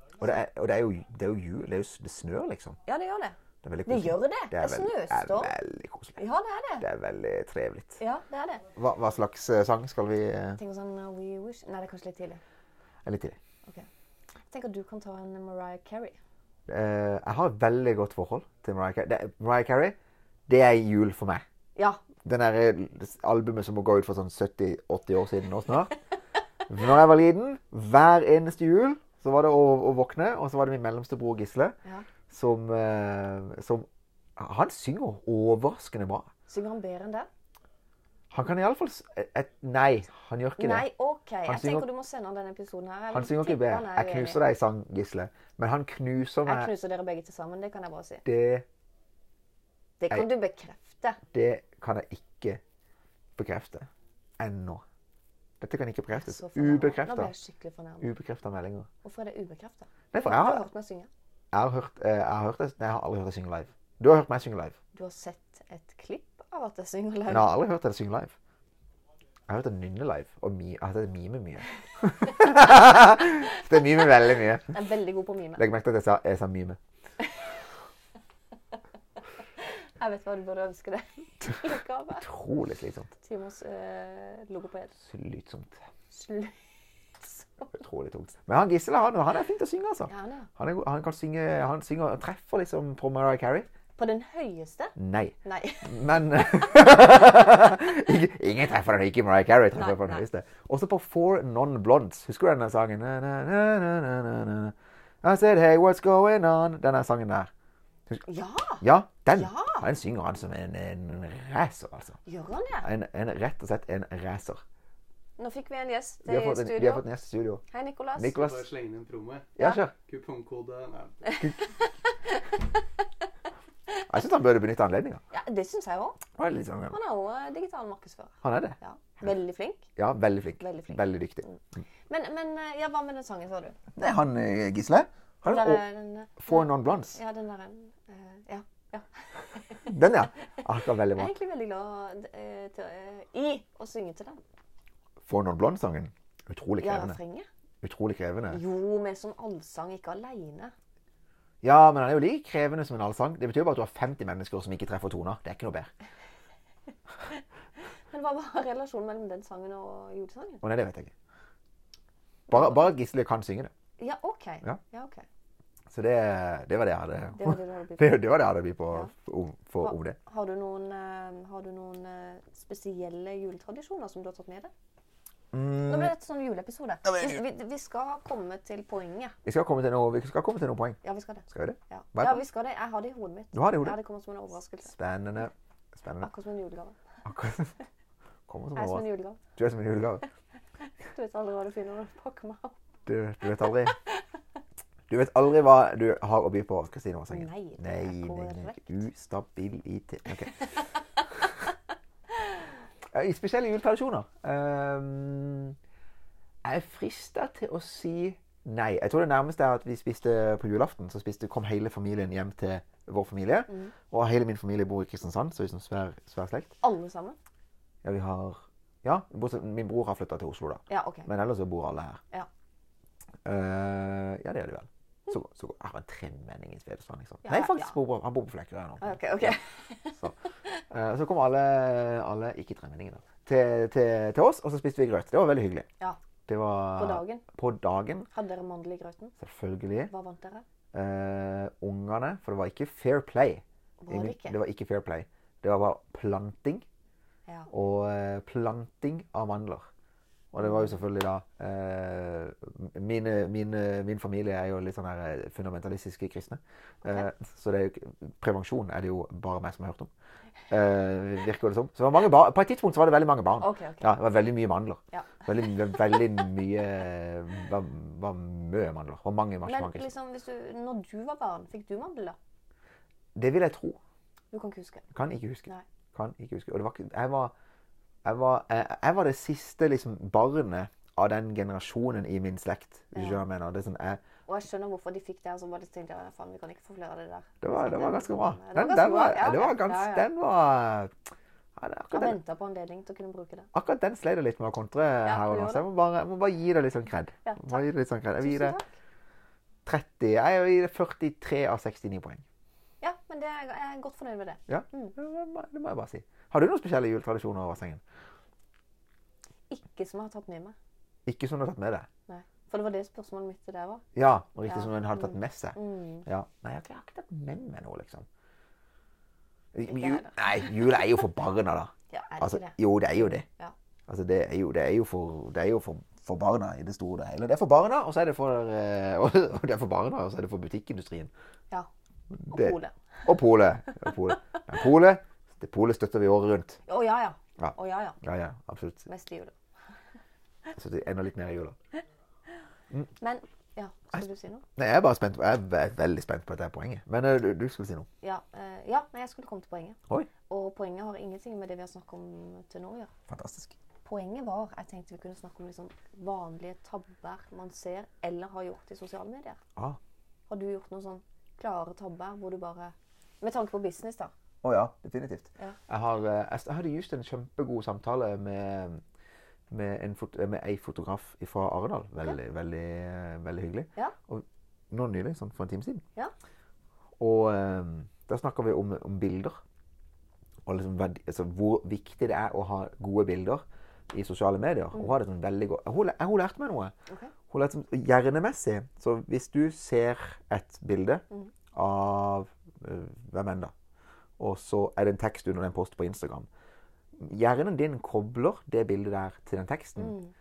Og det er, og det er, jo, det er jo jul. Det, er jo, s- det snør, liksom. ja det gjør det. Det er veldig Det koselig. gjør det. er Det er veldig- snøstorm. Det er veldig koselig. Ja, det er det. Det er veldig trevelig. Ja, det er det. Hva, hva slags eh, sang skal vi eh, Jeg tenker sånn eh, We Wish Nei, det er kanskje litt tidlig. er Litt tidlig. Ok. Jeg tenker du kan ta en Mariah Carey. Eh, jeg har et veldig godt forhold til Mariah Carey. Det, Mariah Carey, det er jul for meg. Ja. Den der eh, albumet som må gå ut for sånn 70-80 år siden nå snart. Når jeg var liten, hver eneste jul, så var det å, å våkne, og så var det min mellomste bror Gisle, ja. som, eh, som Han synger overraskende bra. Synger han bedre enn den? Han kan iallfall eh, Nei, han gjør ikke det. Nei, OK. Jeg synger- tenker du må sende han denne episoden her. Han synger ikke bedre. Jeg knuser deg i sang, Gisle. Men han knuser Jeg meg. knuser dere begge til sammen. Det kan jeg bare si. Det, Det kan du bekrefte. det kan jeg ikke bekrefte. Ennå. Dette kan ikke bekreftes. Så fornærmet. Nå ble Ubekrefta. jeg skikkelig fornærmet. Ubekrefta meldinger. Hvorfor er det ubekrefta? Nei, for Du har jeg har- hørt meg synge. Jeg har, hørt, eh, jeg, har hørt deg, nei, jeg har aldri hørt deg synge live. Du har hørt meg synge live, Du har sett et klipp av at jeg synger men live. jeg har aldri hørt deg synge live. Jeg har hørt deg nynne live, og mi, jeg har hørt deg mime mye. det er mime veldig mye. Jeg er veldig god på mime. Legg merke til at jeg sa, jeg sa mime. Jeg vet hva du burde ønske deg. i gave. Utrolig slitsomt. Timers eh, logoped. Slitsomt. Slutt. Utrolig tungt. Men han Gisle han, han er flink til å synge, altså. Ja, han er. Han, er, god- han kan synge Han synger og treffer liksom på Mariah Carey. På den høyeste? Nei. Nei. Men Ingen- Ingen treffer den ikke. Mariah Carey treffer Nei, på den nei. høyeste. Også på Four Non Blondes. Husker du den der sangen? Na, na, na, na, na, na, na. I said hey, what's going on? Den der sangen der. Ja! Ja, den. Ja. Han synger han som en, en racer, altså. Gjør han det? En, en, rett og slett en racer. Nå fikk vi en gjest Vi i har fått en, vi har studio. fått en gjest i studio. Hei, Nicolas. Nicolas. Bare slenge inn en promo. jeg. Ja, kjør. Kupongkode Nei. Jeg syns han burde benytte anledninga. Ja, det syns jeg òg. Han er litt sånn- Han er òg digital markedsfører. han er det. Ja. Veldig flink. Ja, veldig flink. Veldig flink. Mm. Veldig dyktig. Men, men eh, ja, hva med den sangen, sa du? Nei, han eh, Gisle. Han, Den og der, den, eh, Four Non Blondes. ja, den der eh, Ja. ja. Den, ja. Akkurat veldig Jeg er bra. egentlig veldig glad eh, til, eh, i å synge til den. Four Non Blondes-sangen. Utrolig Ja, krevende. refrenget. Utrolig krevende. Jo, med sånn allsang, ikke aleine. Ja, men han er jo like krevende som en allsang. Det betyr bare at du har 50 mennesker som ikke treffer toner. Det er ikke noe bedre. Men hva var relasjonen mellom den sangen og julesangen? Og nei, det vet jeg ikke. Bare, bare at Gisle kan synge det. Ja, OK. Ja. ok. Så det, det var det jeg hadde Det var det du hadde blitt det, det var det jeg hadde å by på Ja. om, for, om det. Ha- Har du noen, eh, har du noen eh, spesielle juletradisjoner som du har tatt med deg? Mm, Nå ble det et sånn juleepisode. Vi, vi, vi skal komme til poenget. Vi skal komme til noe, vi skal komme til noen poeng. Ja, vi skal det. Skal vi det? Ja. Hva er ja, det? vi skal det. Jeg har det i hodet mitt. Du har det i hodet? Ja, det kommer som en overraskelse. Spennende. Spennende. Akkurat som en julegave. Akkurat. Kommer som Jeg er som en overraskelse. julegave. Du er som en julegave. Du vet aldri hva du finner når du pakker meg opp. Du, du vet aldri. Du vet aldri hva du har å by på, Kristine Aasengen. Nei, det nei, er nei, nei. korrekt. Ustabilitet OK. Eh, Spesielle juletradisjoner. Ehm, jeg er frista til å si nei. Jeg tror det nærmeste er at vi spiste på julaften. Så spiste, kom hele familien hjem til vår familie. Mm. Og hele min familie bor i Kristiansand, så vi er som svær, svær slekt. Alle sammen? Ja, vi har Ja, bortsett, min bror har flytta til Oslo, da. Ja, OK. Men ellers så bor alle her. Ja. Eh, ja, det gjør de vel. Så, så jeg har en tremenning i Svedestrand. Liksom. Ja, Nei, faktisk ja. bor bor, han bor på Flekkerøy nå. OK. ok. Så, eh, så kom alle, alle ikke tremenningene, til, til, til oss, og så spiste vi grøt. Det var veldig hyggelig. Ja. Det var, På dagen? På dagen, Hadde dere mandel i grøten? selvfølgelig. Hva vant dere? Eh, Ungene For det var ikke fair play. Var det ikke? det var ikke fair play. Det var bare planting. Ja. og eh, planting av mandler. Og det var jo selvfølgelig da eh, mine, mine, Min familie er jo litt sånn her eh, fundamentalistiske kristne. Eh, så det er jo, ikke- prevensjon er det jo bare meg som har hørt om. Eh, virker det som. Så det var mange bar på et tidspunkt så var det veldig mange barn. Ok, ok. Ja, det var veldig mye mandler. Ja. Veldig, veldig mye var, var mye mandler. Og mange Men marsipankristne. liksom, hvis du, når du var barn, fikk du mandel, da? liksom- Det vil jeg tro. Du kan ikke huske. Kan ikke huske. Nei. Kan ikke huske. Og det var ikke Jeg var, jeg var, jeg, jeg var det siste liksom, barnet av den generasjonen i min slekt. Hvis du Ja. skjønner hva jeg mener. Det, sånn, eh, som jeg, Og jeg skjønner hvorfor de fikk det. Og så bare tenkte jeg faen, vi kan ikke få flere av det der. det, var, det var ganske bra. Det var Den, ganske den bra, var, ja. det var Ja, gans, ja. den var Ja, det er Jeg akkurat, den, venta på anledning til å kunne bruke det. akkurat den sleit jeg litt med å kontre her og du nå, gjorde så jeg må bare, jeg må bare gi det litt sånn kred. Ja, Jeg må gi det litt sånn cred. Jeg vil gi Tusen det takk. 30. Jeg vil gi det 43 av 69 poeng. Ja, men det er, jeg er godt fornøyd med det. Ja, Mm. det må det må jeg bare si. Har du noen spesielle juletradisjoner over sengen? Ikke som jeg har tatt med meg. Ikke som du har tatt med deg? Nei. For det var det spørsmålet mitt til deg var. Ja, og riktig Ja, som en har tatt mm. med seg. Mm. Ja. Nei, jeg har ikke- jeg har ikke tatt med meg noe, liksom. Jul, heller. nei, jul er jo for barna, da. Ja, er det Altså, ikke det? jo, det er jo det. Ja. Altså, det er jo, det er jo, for, det er jo for, for barna i det store og det hele. Det er for barna, og så er det for, eh, og det er for, barna, og så er det for butikkindustrien. Ja. Og Det- polet. Og polet. Og polet. Men polet, det polet støtter vi året rundt. Å ja, ja. Ja. Å ja, ja. Ja, ja, absolutt. Mest i jula. Så det er enda litt mer i jula. Men Ja, skal du si noe? Nei, jeg er bare spent. på- Jeg er ve- veldig spent på dette poenget. Men eh, du, du skulle si noe. Ja, eh, ja, nei, jeg skulle komme til poenget. Oi, Og poenget har ingenting med det vi har snakket om til nå å gjøre. fantastisk. Poenget var jeg tenkte vi kunne snakke om liksom vanlige tabber man ser eller har gjort i sosiale medier. Ah. Har du gjort noen sånn klare tabber hvor du bare Med tanke på business, da. Å ja, definitivt. Ja. Jeg, har, eh, jeg, jeg hadde just en kjempegod samtale med, med, en fot, med ei fotograf fra Arendal. Veldig, veldig, eh, veldig hyggelig. Ja. Og nå nylig, sånn for en time siden. Ja. Og eh, da snakker vi om, om bilder. Og liksom, verdi- altså, hvor viktig det er å ha gode bilder i sosiale medier. Mm. Hun, hadde sånn veldig godt, hun, læ- hun lærte meg noe. Ok. Hun lærte, hjernemessig. Så hvis du ser et bilde av eh, hvem enn da, og så er det en tekst under den posten på Instagram Hjernen din kobler det bildet der til den teksten.